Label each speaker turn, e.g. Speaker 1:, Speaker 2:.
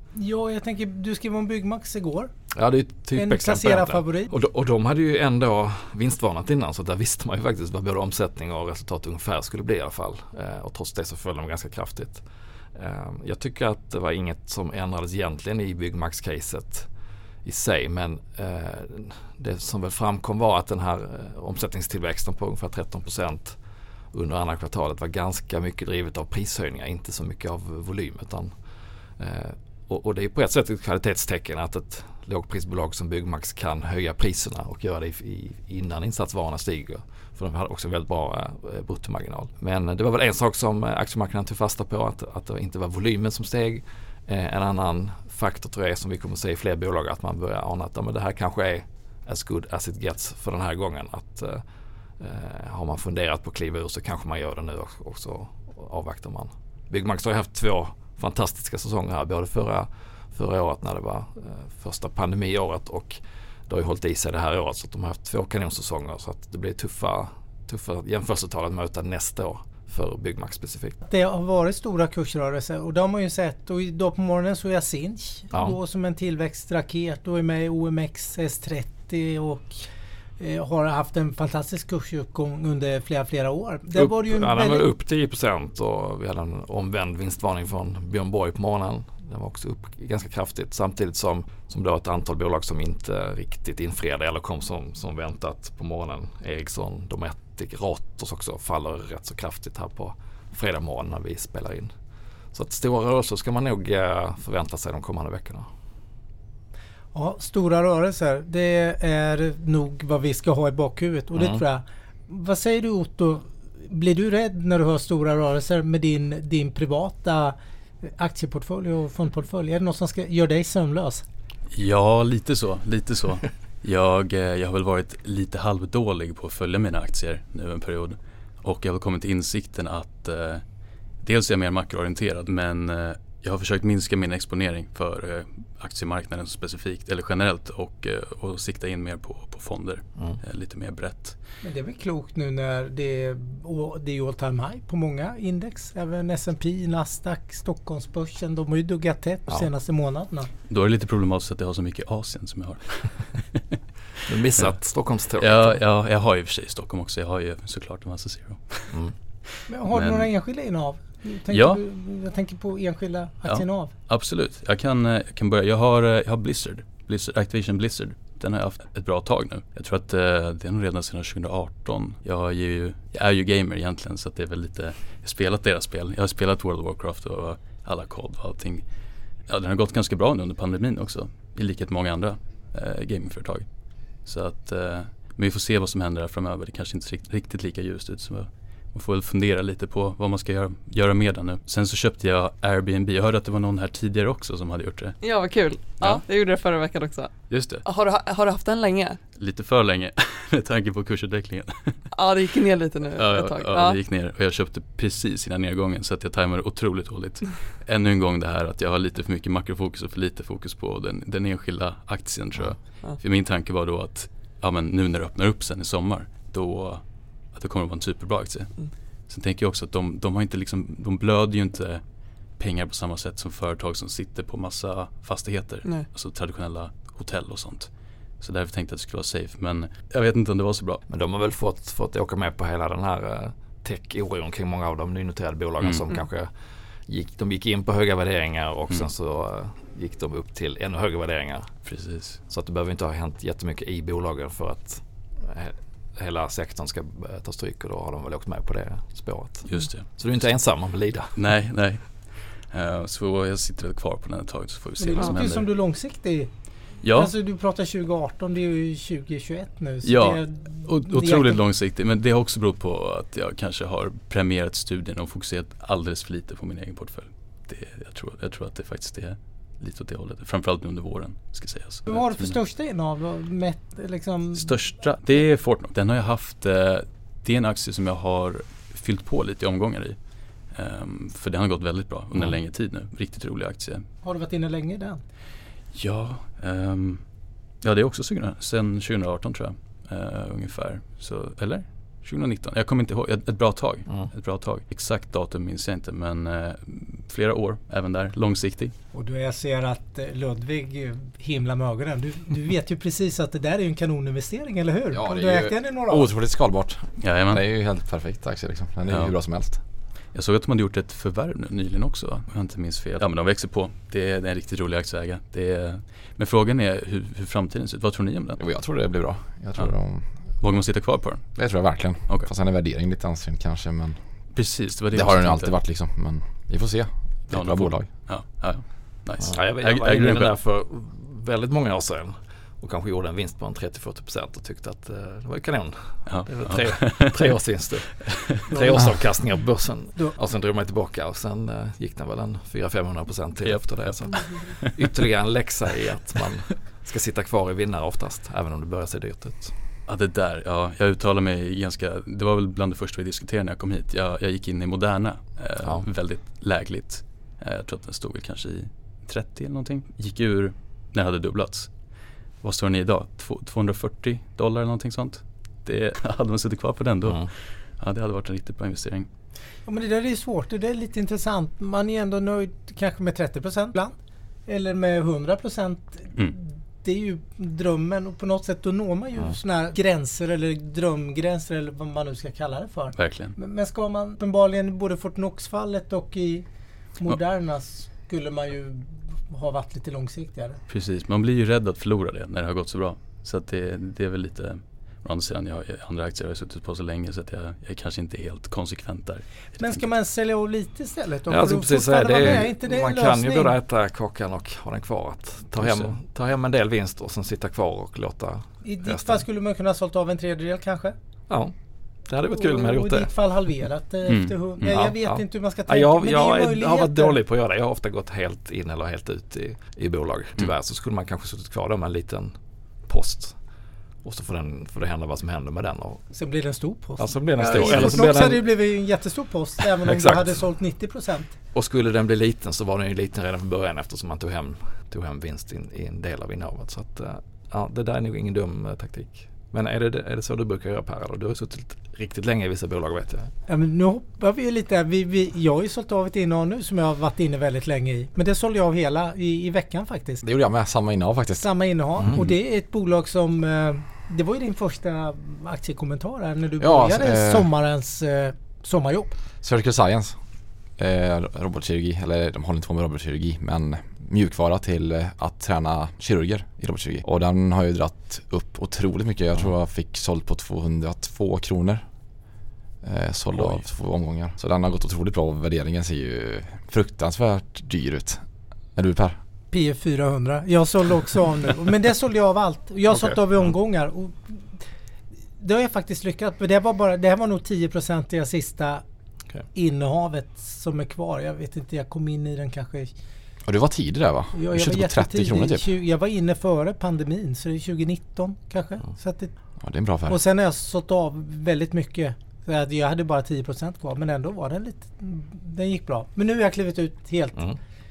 Speaker 1: Ja, jag tänker, du skrev om Byggmax igår.
Speaker 2: Ja, det är ett
Speaker 1: en
Speaker 2: typexempel.
Speaker 1: placerad
Speaker 2: egentligen.
Speaker 1: favorit.
Speaker 2: Och, de, och de hade ju ändå vinstvarnat innan så där visste man ju faktiskt vad både omsättning och resultat ungefär skulle bli i alla fall. Eh, och trots det så föll de ganska kraftigt. Eh, jag tycker att det var inget som ändrades egentligen i Byggmax-caset i sig men eh, det som väl framkom var att den här eh, omsättningstillväxten på ungefär 13% under andra kvartalet var ganska mycket drivet av prishöjningar, inte så mycket av volym. Utan, eh, och, och det är på ett sätt ett kvalitetstecken att ett lågprisbolag som Byggmax kan höja priserna och göra det i, innan insatsvarorna stiger. För de hade också väldigt bra eh, bruttomarginal. Men det var väl en sak som eh, aktiemarknaden tog fasta på att, att det inte var volymen som steg. Eh, en annan faktor tror jag är som vi kommer att se i fler bolag att man börjar ana att ja, men det här kanske är as good as it gets för den här gången. Att, eh, eh, har man funderat på att kliva ur så kanske man gör det nu och, och så avvaktar man. Byggmax har ju haft två fantastiska säsonger här. Både förra, förra året när det var eh, första pandemiåret och det har ju hållit i sig det här året så att de har haft två kanonsäsonger så att det blir tuffa, tuffa jämförelsetal att möta nästa år för Byggmax specifikt.
Speaker 1: Det har varit stora kursrörelser och de har man ju sett och idag på morgonen såg jag Sinch
Speaker 2: Ja.
Speaker 1: gå som en tillväxtraket och är med i OMX S30 och eh, har haft en fantastisk kursuppgång under flera, flera år. Det
Speaker 2: upp,
Speaker 1: var det ju
Speaker 2: ja,
Speaker 1: väldigt-
Speaker 2: upp 10 och vi hade en omvänd vinstvarning från Björn Borg på morgonen. Den var också upp ganska kraftigt samtidigt som, som det var ett antal bolag som inte riktigt infriade eller kom som, som väntat på morgonen. Ericsson, Dometic, Ratos också faller rätt så kraftigt här på fredag morgon när vi spelar in. Så att stora rörelser ska man nog eh, förvänta sig de kommande veckorna.
Speaker 1: Ja, stora rörelser. Det är nog vad vi ska ha i bakhuvudet och det
Speaker 2: Mm.
Speaker 1: tror jag. Vad säger du Otto? Blir du rädd när du hör stora rörelser med din, din privata aktieportfölj och fondportfölj? Är det något som ska, gör dig sömnlös?
Speaker 3: Ja, lite så. Lite så. Jag, eh, jag har väl varit lite halvdålig på att följa mina aktier nu en period. Och jag har väl kommit till insikten att eh, dels är jag mer makroorienterad men eh, jag har försökt minska min exponering för eh, aktiemarknaden specifikt eller generellt och, eh, och sikta in mer på, på fonder.
Speaker 2: Mm.
Speaker 3: Lite mer brett.
Speaker 1: Men det är väl klokt nu när det är, det är all time high på många index. Även S&P, Nasdaq, Stockholmsbörsen. De har ju duggat tätt de
Speaker 2: Ja.
Speaker 1: senaste månaderna.
Speaker 3: Då är det lite problematiskt att jag har så mycket Asien som jag har.
Speaker 2: Du har missat Stockholmståget.
Speaker 3: Ja, ja, jag har ju i och för sig Stockholm också. Jag har ju såklart en massa zero.
Speaker 2: Mm.
Speaker 1: Men har du
Speaker 3: Men-
Speaker 1: några enskilda innehav?
Speaker 3: Ja.
Speaker 1: du, jag tänker på enskilda aktieinnehav.
Speaker 3: Absolut, jag kan, eh, jag kan börja. Jag har, eh, jag har Blizzard, Blizzard, Activation Blizzard. Den har jag haft ett bra tag nu. Jag tror att eh, det är nog redan sedan 2018. Jag är, ju, jag är ju gamer egentligen så att det är väl lite, jag har spelat deras spel. Jag har spelat World of Warcraft och alla kod och allting. Ja, den har gått ganska bra nu under pandemin också. I likhet med många andra eh, gamingföretag. Så att, eh, men vi får se vad som händer här framöver. Det kanske inte ser rikt- riktigt lika ljust ut som man får väl fundera lite på vad man ska göra, göra med den nu. Sen så köpte jag Airbnb. Jag hörde att det var någon här tidigare också som hade gjort det.
Speaker 4: Ja vad kul. Ja,
Speaker 3: Ja.
Speaker 4: jag gjorde det förra veckan också.
Speaker 3: Just det,
Speaker 4: Har du, har du haft den länge?
Speaker 3: lite för länge med tanke på kursutvecklingen.
Speaker 4: Ja det gick ner lite nu
Speaker 3: Ja,
Speaker 4: ett
Speaker 3: ja,
Speaker 4: tag.
Speaker 3: ja, det gick ner och jag köpte precis innan nedgången så att jag tajmade otroligt dåligt. Ännu en gång det här att jag har lite för mycket makrofokus och för lite fokus på den, den enskilda aktien tror jag.
Speaker 4: Ja.
Speaker 3: För min tanke var då att ja, men nu när det öppnar upp sen i sommar då, det kommer att vara en superbra aktie.
Speaker 4: Mm.
Speaker 3: Sen tänker jag också att de, de har inte liksom, de blöder ju inte pengar på samma sätt som företag som sitter på massa fastigheter.
Speaker 4: Nej.
Speaker 3: Alltså traditionella hotell och sånt. Så därför tänkte jag att det skulle vara safe. Men jag vet inte om det var så bra.
Speaker 2: Men de har väl fått, fått åka med på hela den här eh, tech-oron kring många av de nynoterade bolagen
Speaker 3: Mm.
Speaker 2: som
Speaker 4: Mm.
Speaker 2: kanske gick, de gick in på höga värderingar och
Speaker 3: Mm.
Speaker 2: sen så eh, gick de upp till ännu högre värderingar.
Speaker 3: Precis.
Speaker 2: Så att det behöver inte ha hänt jättemycket i bolagen för att he- hela sektorn ska eh, ta stryk och då har de väl åkt med på det spåret.
Speaker 3: Just det.
Speaker 2: Så du är inte ensam om att lida.
Speaker 3: Nej, nej. Eh, så jag sitter väl kvar på den ett tag så får vi se
Speaker 1: Men det
Speaker 3: vad som
Speaker 1: låter ju
Speaker 3: händer.
Speaker 1: som du är långsiktig.
Speaker 3: Ja,
Speaker 1: Alltså du pratar 2018, det är ju 2021 nu. Så
Speaker 3: Ja,
Speaker 1: det,
Speaker 3: o-
Speaker 1: det är
Speaker 3: otroligt
Speaker 1: egentligen-
Speaker 3: långsiktigt. Men det har också berott på att jag kanske har premierat studien och fokuserat alldeles för lite på min egen portfölj. Det, jag, tror, jag tror att det faktiskt är lite åt det hållet. Framförallt nu under våren ska sägas.
Speaker 1: Vad har du för största innehav då? Mätt, liksom,
Speaker 3: Största, det är Fortnite. Den har jag haft, eh, det är en aktie som jag har fyllt på lite i omgångar i. Ehm, för den har gått väldigt bra under en
Speaker 2: Mm.
Speaker 3: längre tid nu. Riktigt rolig aktie.
Speaker 1: har du varit inne länge i den?
Speaker 3: Ja, ehm, ja det är också 2000, sen 2018 tror jag. eh, ungefär. Så, eller? 2019? Jag kommer inte ihåg. Ett, ett bra tag.
Speaker 2: Mm.
Speaker 3: Ett bra tag. Exakt datum minns jag inte men eh, flera år även där. Långsiktig.
Speaker 1: Och då jag ser att eh, Ludvig eh, himlar med ögonen. Du, du vet ju precis att det där är ju en kanoninvestering, eller hur?
Speaker 5: Ja,
Speaker 1: Om
Speaker 5: det
Speaker 1: du
Speaker 5: är
Speaker 1: ägt
Speaker 5: ju
Speaker 1: den i några år.
Speaker 5: Otroligt skalbart.
Speaker 3: Jajamän.
Speaker 5: Det är ju helt perfekt aktie liksom. Den är ju
Speaker 3: Ja.
Speaker 5: hur bra som helst.
Speaker 3: Jag såg att de hade gjort ett förvärv nu nyligen också va? Om jag inte minns fel. Ja men de växer på. Det är, det är en riktigt rolig aktieägare. Det är, men frågan är hur, hur framtiden ser ut. Vad tror ni om den?
Speaker 5: Jo, jag tror det blir bra. Jag tror
Speaker 3: Ja.
Speaker 5: de,
Speaker 3: Vågar man sitta kvar på den?
Speaker 5: det tror jag verkligen.
Speaker 3: Okej.
Speaker 5: Fast sen är värderingen lite ansträngd kanske men
Speaker 3: Precis, det var det
Speaker 5: det, har den ju alltid varit liksom. Men vi får se. Det är
Speaker 3: Ja,
Speaker 5: ett bra
Speaker 3: får-
Speaker 5: bolag.
Speaker 3: Ja, ja. Nice.
Speaker 2: Ja, jag, var inne där för väldigt många år sedan och kanske gjorde en vinst på en 30-40% och tyckte att eh, det var ju kanon.
Speaker 3: Ja,
Speaker 2: Det var
Speaker 3: ja.
Speaker 2: tre, tre års vinster. Tre års avkastningar på börsen. Och sen drog man tillbaka och sen eh, gick den väl en 400-500% till efter det. Så ytterligare en läxa i att man ska sitta kvar i vinnare oftast, även om det börjar se dyrt ut.
Speaker 3: Ja det där, ja jag uttalar mig ganska, det var väl bland det första vi diskuterade när jag kom hit. Jag, jag gick in i Moderna, eh,
Speaker 2: Ja.
Speaker 3: väldigt lägligt. Eh, jag tror att den stod väl kanske i 30 eller någonting. Gick ur när det hade dubblats. Vad står den i idag? Två- 240 dollar eller någonting sånt. Det, hade man suttit kvar på den då,
Speaker 2: Mm.
Speaker 3: ja det hade varit en riktigt bra investering.
Speaker 1: Ja, men det där är ju svårt. Det där är lite intressant. Man är ändå nöjd kanske med 30% ibland. Eller med 100%.
Speaker 3: Mm.
Speaker 1: Det är ju drömmen och på något sätt då når man ju
Speaker 2: Ja.
Speaker 1: såna här gränser eller drömgränser eller vad man nu ska kalla det för.
Speaker 3: Verkligen.
Speaker 1: Men men ska man uppenbarligen både Fortnox-fallet och i Moderna skulle man ju ha varit lite långsiktigare.
Speaker 3: Precis, man blir ju rädd att förlora det när det har gått så bra. Så att det, det är väl lite Å andra sidan, jag har andra aktier har jag suttit på så länge så att jag, jag är kanske inte helt konsekvent där.
Speaker 1: Men ska man sälja av lite istället? då?
Speaker 2: Ja, alltså precis
Speaker 1: fortfarande
Speaker 2: det är,
Speaker 1: inte det
Speaker 2: man kan ju både äta kakan och ha den kvar. Att ta, hem,
Speaker 3: det.
Speaker 2: ta hem en del vinst och sen sitta kvar och låta
Speaker 1: I ditt
Speaker 2: resten.
Speaker 1: fall skulle man kunna ha sålt av en tredjedel kanske?
Speaker 2: Ja, det hade varit kul om jag hade
Speaker 1: Och
Speaker 2: gjort
Speaker 1: i
Speaker 2: det.
Speaker 1: ditt fall halverat eh,
Speaker 3: Mm.
Speaker 1: efter hund.
Speaker 2: Mm.
Speaker 1: Ja,
Speaker 2: Ja,
Speaker 1: jag vet
Speaker 2: ja.
Speaker 1: inte hur man ska
Speaker 2: Ja,
Speaker 1: tänka.
Speaker 2: jag
Speaker 1: men
Speaker 2: jag
Speaker 1: det är
Speaker 2: är,
Speaker 1: ju
Speaker 2: har varit dålig på att göra det. Jag har ofta gått helt in eller helt ut i, i bolag. Tyvärr så skulle man kanske suttit kvar då med en liten post. Och så får, den, får det hända vad som händer med den. Och,
Speaker 1: Sen blir det en stor post.
Speaker 2: alltså blir den
Speaker 1: Ja,
Speaker 2: stor.
Speaker 1: I
Speaker 2: Eller så blir
Speaker 1: Fortnox hade det
Speaker 2: den,
Speaker 1: blivit en jättestor post även om du hade sålt 90%.
Speaker 2: och skulle den bli liten så var den ju liten redan från början eftersom man tog hem, tog hem vinst i, i en del av innehavet. Så att, eh, ja, det där är nog ingen dum eh, taktik. Men är det, är det så du brukar göra Per? Eller? Du har suttit riktigt länge i vissa bolag vet jag.
Speaker 1: Ja, men nu hoppar vi lite. Vi, vi, jag har ju sålt av ett innehav nu som jag har varit inne väldigt länge i. Men det sålde jag av hela i, i veckan faktiskt.
Speaker 5: Det gjorde jag med, samma innehav faktiskt.
Speaker 1: Samma innehav.
Speaker 2: Mm.
Speaker 1: Och det är ett bolag som... Eh, det var ju din första aktiekommentar här när du
Speaker 5: Ja,
Speaker 1: började
Speaker 5: eh,
Speaker 1: sommarens eh, sommarjobb.
Speaker 5: Surgical Science. Eh, robotkirurgi, eller de håller inte på med robotkirurgi men mjukvara till eh, att träna kirurger i robotkirurgi. Och den har ju dratt upp otroligt mycket. Jag tror jag fick sålt på 202 kronor. Eh, såld
Speaker 2: Oj.
Speaker 5: av två omgångar. Så den har gått otroligt bra och värderingen ser ju fruktansvärt dyr ut. Är du Per?
Speaker 1: P 400. Jag sålde också av nu. Men det sålde jag av allt. Jag har
Speaker 2: Okej.
Speaker 1: sålt av i omgångar. Och det har jag faktiskt lyckats med. Det, var bara, det här var nog 10% i det sista
Speaker 2: Okej.
Speaker 1: innehavet som är kvar. Jag vet inte, jag kom in i den kanske...
Speaker 5: Och du var tidig där va?
Speaker 1: Jag,
Speaker 5: du
Speaker 1: jag,
Speaker 5: köpte på 30
Speaker 1: jättetidig.
Speaker 5: kronor typ.
Speaker 1: Jag var inne före pandemin så det är 2019 kanske. Så att det,
Speaker 5: Ja, det är en bra affär.
Speaker 1: och sen har jag sålt av väldigt mycket. Så jag hade bara 10% kvar men ändå var den lite... Den gick bra. Men nu har jag klivit ut helt
Speaker 2: Mm.